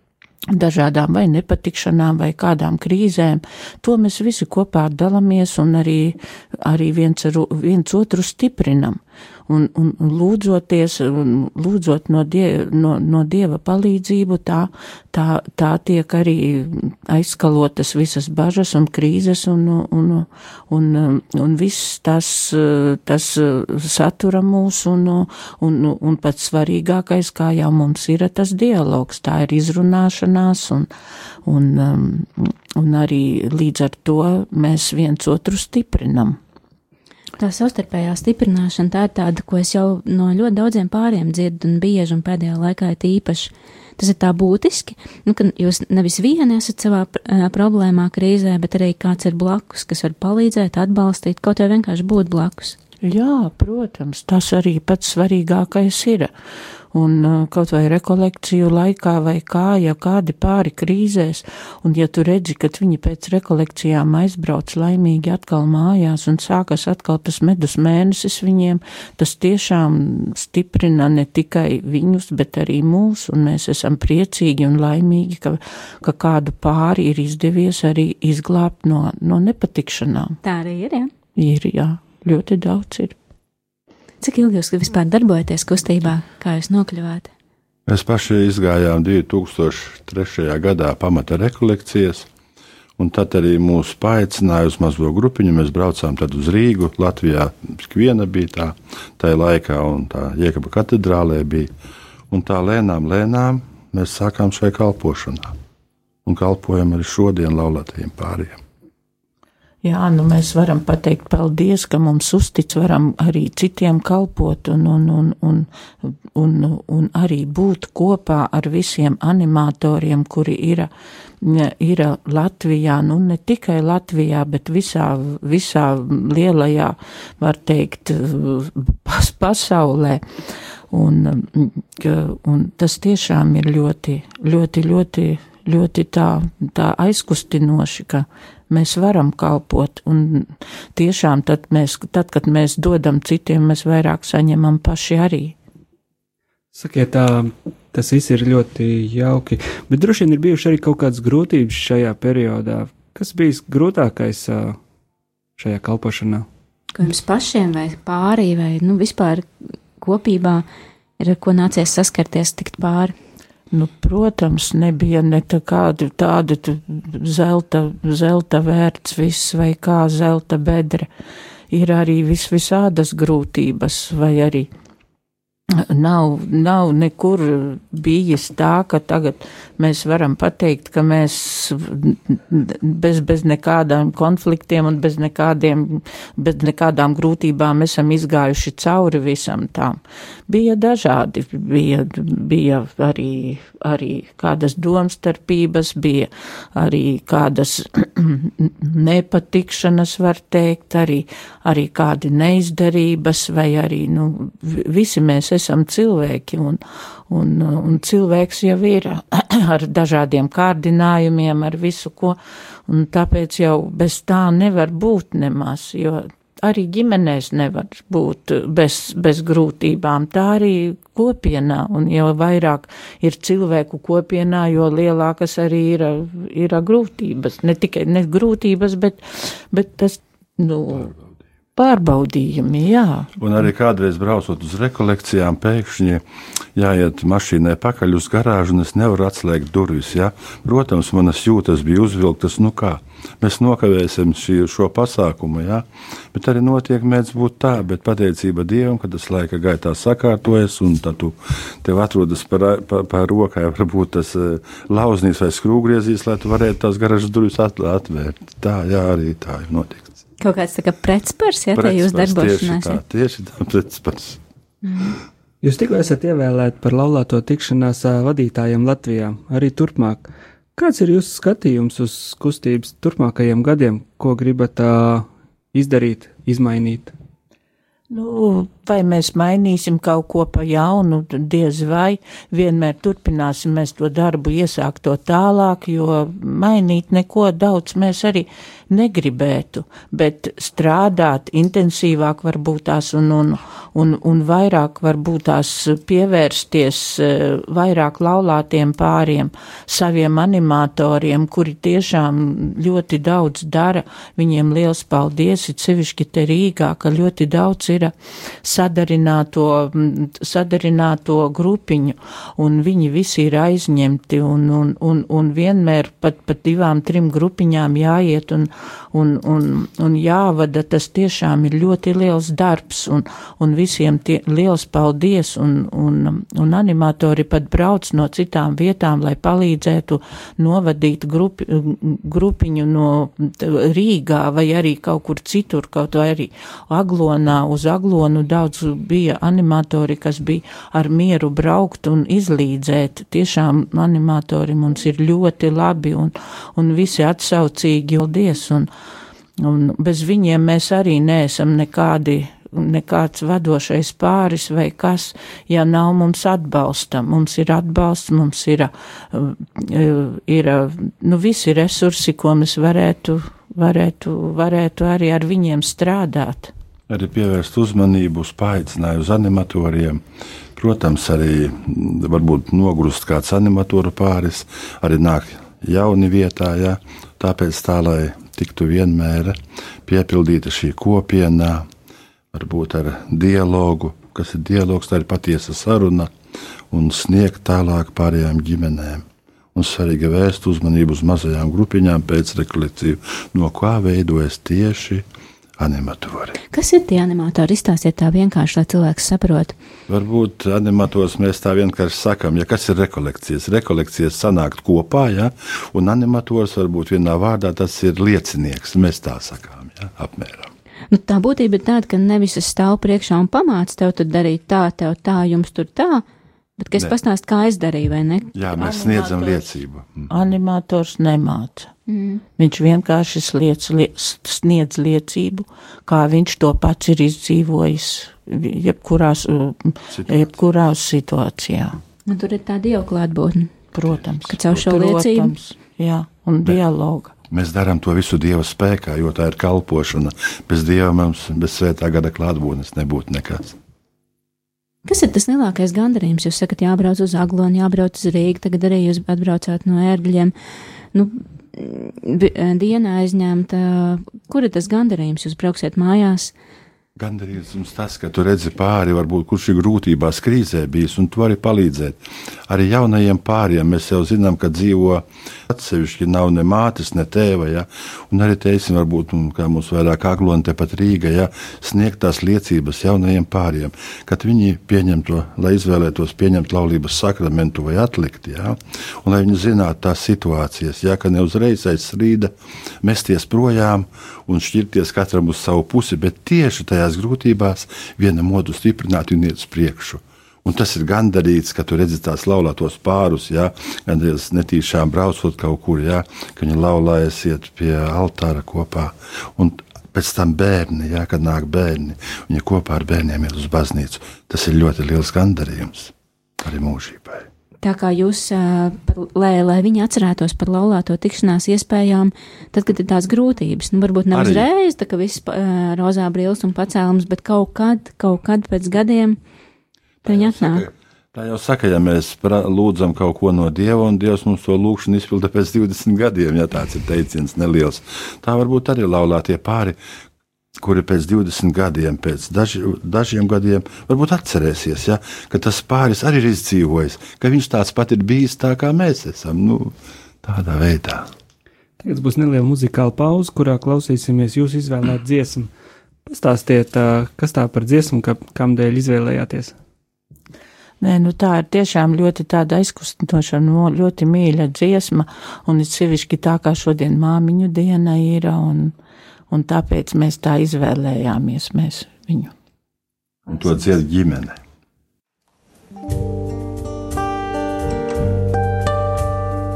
dažādām vai nepatikšanām vai kādām krīzēm, to mēs visi kopā dalāmies un arī, arī viens, ar, viens otru stiprinam un, un, un lūdzoties, un lūdzot no, die, no, no Dieva palīdzību, tā, tā, tā tiek arī aizskalotas visas bažas un krīzes un, un, un, un viss tas, tas satura mūs un, un, un pats svarīgākais, kā jau mums ir tas dialogs, tā ir izrunāšanās un, un, un arī līdz ar to mēs viens otru stiprinam. Tā savstarpējā stiprināšana tā ir tāda, ko es jau no ļoti daudziem pāriem dzirdu un bieži un pēdējā laikā ir īpaši. Tas ir tā būtiski, nu, ka jūs nevis vieni esat savā problēmā, krīzē, bet arī kāds ir blakus, kas var palīdzēt, atbalstīt, kaut vai vienkārši būt blakus. Jā, protams, tas arī pats svarīgākais ir un uh, kaut vai rekolekciju laikā vai kā, ja kādi pāri krīzēs, un ja tu redzi, ka viņi pēc rekolekcijām aizbrauc laimīgi atkal mājās un sākas atkal tas medus mēnesis viņiem, tas tiešām stiprina ne tikai viņus, bet arī mūs, un mēs esam priecīgi un laimīgi, ka, ka kādu pāri ir izdevies arī izglābt no, no nepatikšanām. Tā arī ir, jā? Ir, jā, ļoti daudz ir. Cik ilgi jūs vispār darbojaties kustībā, kā jūs nokļuvāt? Mēs paši izgājām 2003. gadā pamata rekolekcijas, un tad arī mūs paaicināja uz mazo grupiņu. Mēs braucām uz Rīgu, Latvijā. Viena bija tā, tā laikā, un tā Jēkaba katedrālē bija. Un tā lēnām, lēnām mēs sākām šai kalpošanā. Un kalpojam arī šodien laulātajiem pāriem. Jā, nu mēs varam pateikt paldies, ka mums uztic, varam arī citiem kalpot un, un, un, un, un, un arī būt kopā ar visiem animatoriem, kuri ir, ir Latvijā, nu ne tikai Latvijā, bet visā, visā lielajā, var teikt, pas, pasaulē. Un, un tas tiešām ir ļoti, ļoti, ļoti, ļoti tā, tā aizkustinoši, ka mēs varam kalpot. Un tiešām tad, mēs, tad, kad mēs dodam citiem, mēs vairāk saņemam paši arī. Sakiet, tā, tas viss ir ļoti jauki, bet droši vien ir bijušas arī kaut kādas grūtības šajā periodā. Kas bijis grūtākais šajā kalpošanā? Ko jums pašiem vai pārī, vai nu, vispār kopībā ir ko nācies saskarties, tikt pāri? Nu, protams, nebija ne tā kāda tāda zelta, zelta vērts viss vai kā zelta bedra. Ir arī vis visādas grūtības vai arī Nav, nav nekur bijis tā, ka tagad mēs varam pateikt, ka mēs bez, bez nekādām konfliktiem un bez, nekādiem, bez nekādām grūtībām esam izgājuši cauri visam tām. Bija dažādi, bija, bija arī, arī kādas domstarpības, bija arī kādas nepatikšanas, var teikt, arī, arī kādi neizdarības vai arī, nu, visi mēs esam cilvēki, un, un, un cilvēks jau ir ar dažādiem kārdinājumiem, ar visu ko, un tāpēc jau bez tā nevar būt nemaz, jo arī ģimenēs nevar būt bez, bez grūtībām. Tā arī kopienā, un jo vairāk ir cilvēku kopienā, jo lielākas arī ir, ir grūtības. Ne tikai ne grūtības, bet, bet tas, nu, pārbaudījumi, jā. Un arī kādreiz braucot uz rekolekcijām, pēkšņi jāiet mašīnai pakaļ uz garāžu, un es nevaru atslēgt durvis. Ja? Protams, manas jūtas bija uzvilktas, nu kā. Mēs nokavēsim šī, šo pasākumu, ja? bet arī notiek mēdz būt tā, bet pateicība Dievam, ka tas laika gaitā sakārtojas, un tad tu tev atrodas par, par, par rokai, varbūt tas uh, lauznīs vai skrūgriezīs, lai tu varētu tās garažas durvis atvērt. Tā, jā, arī tā ir notiek. Kaut kāds tā kā pretspars, ja tā jūs darbošanās. Tieši tā, tieši tā pretspars. Mm. Jūs tikko esat ievēlēti par laulāto tikšanās vadītājiem Latvijā, arī turpmāk. Kāds ir jūsu skatījums uz kustības turpmākajiem gadiem, ko gribat uh, izdarīt, izmainīt? Nu, vai mēs mainīsim kaut ko pa jaunu, diez vai. Vienmēr turpināsim mēs to darbu iesākt to tālāk, jo mainīt neko daudz mēs arī negribētu, bet strādāt intensīvāk varbūt tās un, un, un, un vairāk varbūt tās pievērsties eh, vairāk laulātiem pāriem, saviem animatoriem, kuri tiešām ļoti daudz dara. Viņiem liels paldies, it sevišķi te Rīgā, ka ļoti daudz ir sadarināto, sadarināto grupiņu, un viņi visi ir aizņemti, un, un, un, un vienmēr pat, pat divām, trim grupiņām jāiet un, un, un, un jāvada, tas tiešām ir ļoti liels darbs, un, un visiem tie, liels paldies, un, un, un animatori pat brauc no citām vietām, lai palīdzētu novadīt grupi, grupiņu no Rīgā vai arī kaut kur citur, kaut vai arī Aglonā, uz Aglonu daudz bija animatori, kas bija ar mieru braukt un izlīdzēt. Tiešām animatori mums ir ļoti labi un, un visi atsaucīgi, paldies, un, un bez viņiem mēs arī neesam nekādi nekāds vadošais pāris vai kas, ja nav mums atbalsta. Mums ir atbalsts, mums ir, ir nu, visi resursi, ko mēs varētu, varētu, varētu arī ar viņiem strādāt. Arī pievērst uzmanību uz paaicinājumu uz animatoriem. Protams, arī varbūt nogurst kāds animatoru pāris, arī nāk jauni vietā, ja? tāpēc tā, lai tiktu vienmēr piepildīta šī kopiena, varbūt ar dialogu, kas ir dialogs, tā ir patiesa saruna, un sniegt tālāk pārējām ģimenēm. Un svarīgi vērst uzmanību uz mazajām grupiņām pēc rekolekciju, no kā veidojas tieši animatori. Kas ir tie animatori? Izstāstiet tā vienkārši, lai cilvēks saprotu. Varbūt animators mēs tā vienkārši sakām, ja kas ir rekolekcijas. Rekolekcijas sanākt kopā, ja, un animators varbūt vienā vārdā tas ir liecinieks. Mēs tā sakām, ja, apmēram. Nu, tā būtība ir tāda, ka nevis es stāvu priekšā un pamācu tev darīt tā, tev tā, jums tur tā, bet es pastāstu, kā es darīju, vai ne? Jā, mēs sniedzam liecību. Mm. Animators nemāca. Mm. Viņš vienkārši sliec, sniedz liecību, kā viņš to pats ir izdzīvojis jebkurās, jebkurās situācijā. Nu, tur ir tā dieva klātbūtne. Protams. Ka caur šo liecību. Jā, un Bet. dialogu. Mēs darām to visu Dieva spēkā, jo tā ir kalpošana. Bez Dieva mums, bez svētā gada klātbūtnes nebūtu nekas. Kas ir tas lielākais gandarījums? Jūs sakat, jābrauc uz Aglonu, jābrauc uz Rīgu, tagad arī jūs atbraucāt no ērgļiem. Nu, diena aizņemta. Kur ir tas gandarījums? Jūs brauksiet mājās, uh, Gandarījums tas, ka tu redzi pāri, varbūt kurš ir grūtībās, krīzē bijis, un tu vari palīdzēt. Arī jaunajiem pāriem mēs jau zinām, ka dzīvo atsevišķi, nav ne mātes, ne tēva, ja? un arī teiksim, varbūt, mums vairāk agloni tepat Rīga, ja? sniegt tās liecības jaunajiem pāriem, kad viņi pieņem to, lai izvēlētos pieņemt laulības sakramentu vai atlikt, ja? un lai viņi zinātu tās situācijas, ja? ka ne uzreiz aiz strīda mesties projām un šķirties katram uz savu pusi, bet tieši tajās grūtībās vienam otru stiprināt un iet uz priekšu. Un tas ir gandarīts, ka tu redzi tās laulātos pārus, ja, gan netīšām braucot kaut kur, ja, ka viņi laulājas iet pie altāra kopā. Un pēc tam bērni, ja, kad nāk bērni, viņi kopā ar bērniem iet uz baznīcu. Tas ir ļoti liels gandarījums arī mūžībai. Tā kā jūs, lai, lai viņi atcerētos par laulāto tikšanās iespējām, tad, kad ir tās grūtības, nu, varbūt ne uzreiz, tā kā viss rozā brīvs un pacēlums, bet kaut kad, kaut kad pēc gadiem viņi atnāk. Tā jau saka, ja mēs lūdzam kaut ko no Dieva, un Dievs mums to lūgšanu izpilda pēc 20 gadiem, ja tāds ir teiciens neliels. Tā varbūt arī laulātie pāri, kuri pēc 20 gadiem, pēc daži, dažiem gadiem, varbūt atcerēsies, ja, ka tas pāris arī ir izdzīvojis, ka viņš tāds pat ir bijis tā, kā mēs esam. Nu, tādā veidā. Tagad būs neliela muzikāla pauze, kurā klausīsimies jūsu izvēlētu dziesmu. Pastāstiet, kas tā par dziesmu, ka, kam dēļ izvēlējāties? Nē, nu tā ir tiešām ļoti tāda aizkustinoša, no, ļoti mīļa dziesma, un it sevišķi tā kā šodien māmiņu diena ir, un, uh, un tāpēc mēs tā izvēlējāmies mēs viņu. Un to dzied ģimene.